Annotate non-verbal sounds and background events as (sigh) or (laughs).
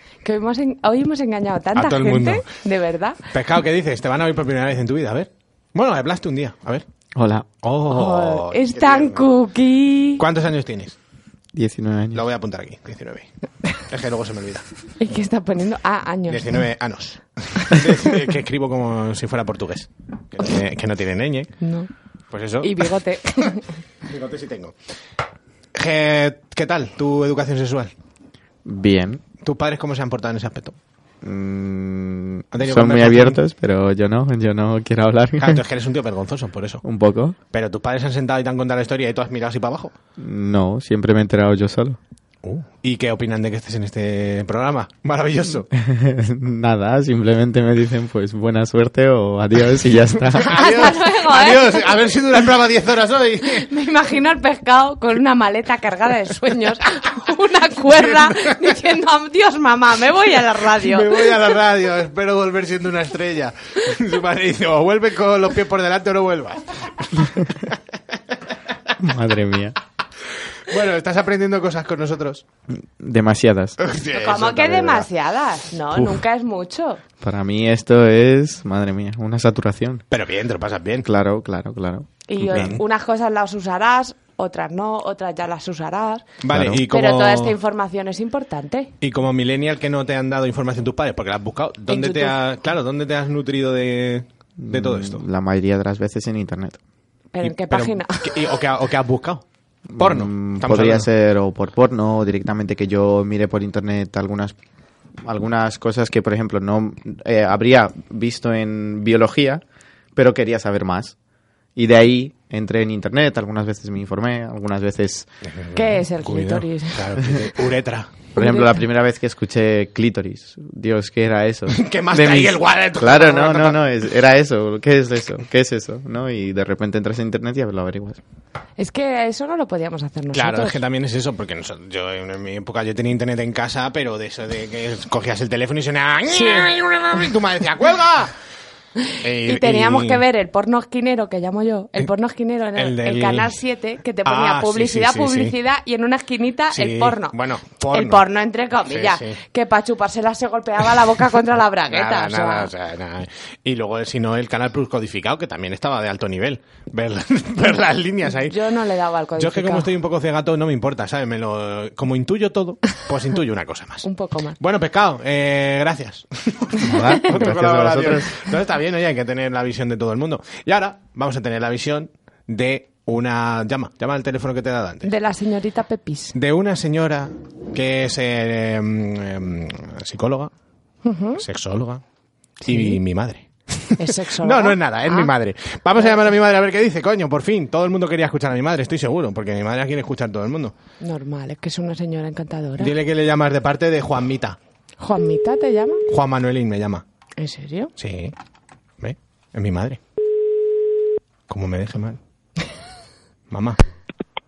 Que hoy hemos, en- hoy hemos engañado a tanta todo el gente, mundo. de verdad. Pescado, ¿qué dices? Te van a oír por primera vez en tu vida, a ver. Bueno, hablaste un día, a ver. Hola. Oh, es tan cookie. ¿Cuántos años tienes? 19 años. Lo voy a apuntar aquí, 19. (laughs) Es que luego se me olvida. ¿Y qué está poniendo? Ah, años. 19 (laughs) años. (laughs) que escribo como si fuera portugués. Que no tiene, que no tiene ñe. No. Pues eso. Y bigote. Bigote sí tengo. Eh, ¿Qué tal tu educación sexual? Bien. ¿Tus padres cómo se han portado en ese aspecto? Mm, ¿Han tenido son muy conversación? abiertos, pero yo no, yo no quiero hablar. Claro, tú es que eres un tío vergonzoso, por eso. Un poco. Pero tus padres se han sentado y te han contado la historia y tú has mirado así para abajo. No, siempre me he enterado yo solo. (laughs) Uh. ¿Y qué opinan de que estés en este programa? (laughs) Maravilloso. Nada, simplemente me dicen pues buena suerte o adiós y ya está. Adiós. luego, ¿eh? Adiós. A ver si dura el programa 10 horas hoy. Me imagino al pescado con una maleta cargada de sueños, (laughs) una cuerda, diciendo, Dios mamá, me voy a la radio. Me voy a la radio, espero volver siendo una estrella. (laughs) Su padre dice, o vuelve con los pies por delante o no (laughs) vuelvas. Madre mía. Bueno, estás aprendiendo cosas con nosotros. (laughs) Demasiadas. ¿Cómo que demasiadas? No, Uf. nunca es mucho. Para mí esto es, madre mía, una saturación. Pero bien, te lo pasas bien. Claro, claro, claro. Y o- unas cosas las usarás, otras no, otras ya las usarás. Vale, y como, Pero toda esta información es importante. y como millennial que no te han dado información tus padres porque la has buscado, ¿dónde En te YouTube. has, claro, ¿dónde te has nutrido de, de todo esto? La mayoría de las veces en internet. ¿Pero en qué Pero, página? ¿qué- y- o, que, ha- o que has buscado? Porno. Mm, Estamos Podría hablando. ser o por porno o directamente que yo mire por internet algunas algunas cosas que, por ejemplo, no eh, habría visto en biología, pero quería saber más. Y de ahí entré en internet, algunas veces me informé, algunas veces... ¿Qué es el Cuidado. clítoris? Claro, que- uretra. (laughs) Por ejemplo, la primera vez que escuché clítoris, Dios, ¿qué era (laughs) eso? ¿Qué más De traía el wallet? Claro, no, no, no, es- era eso, ¿qué es eso? ¿Qué es eso? ¿No? Y de repente entras en internet y lo (laughs) averiguas. (laughs) Es que eso no lo podíamos hacer nosotros. Claro, es que también es eso, porque nosotros- yo en en mi época yo tenía internet en casa, pero de eso de que cogías el teléfono y sonaba... Y tu madre decía, ¡cuelga! Eh, (laughs) Y teníamos y- que ver el porno esquinero, que llamo yo, el porno esquinero en el, el del- el canal 7, que te Ah, ponía sí, sí, publicidad, sí, sí. publicidad, y en una esquinita Sí, el porno. Bueno, porno. El porno, entre comillas, Sí, sí. que para chupársela se golpeaba la boca contra la bragueta. Nada, o sea. nada, o sea, nada. Y luego, eh, si no, el Canal Plus codificado, que también estaba de alto nivel. Ver, (laughs) ver las líneas ahí. Yo no le daba al Yo es codificado. que como estoy un poco cegato no me importa, ¿sabes? Me lo, como intuyo todo, (laughs) pues intuyo una cosa más. Un poco más. Bueno, pescado, eh, gracias. Nada, (laughs) Por tu gracias a colaboración. vosotros. Entonces está bien, oye, hay que tener la visión de todo el mundo. Y ahora vamos a tener la visión de una... Llama, llama al teléfono que te da Dante. De la señorita Pepis. De una señora que es eh, em, em, psicóloga, Ujú. sexóloga Sí. y mi madre. Es sexóloga. (laughs) No, no es nada, es Ah. mi madre. Vamos a llamar a mi madre a ver qué dice, coño, por fin. Todo el mundo quería escuchar a mi madre, estoy seguro, porque mi madre quiere escuchar a todo el mundo. Normal, es que es una señora encantadora. Dile que le llamas de parte de Juanmita. ¿Juanmita te llama? Juan Manuelín me llama. ¿En serio? Sí. ¿Ve? Es mi madre. Como me deje (laughs) mal. Mamá.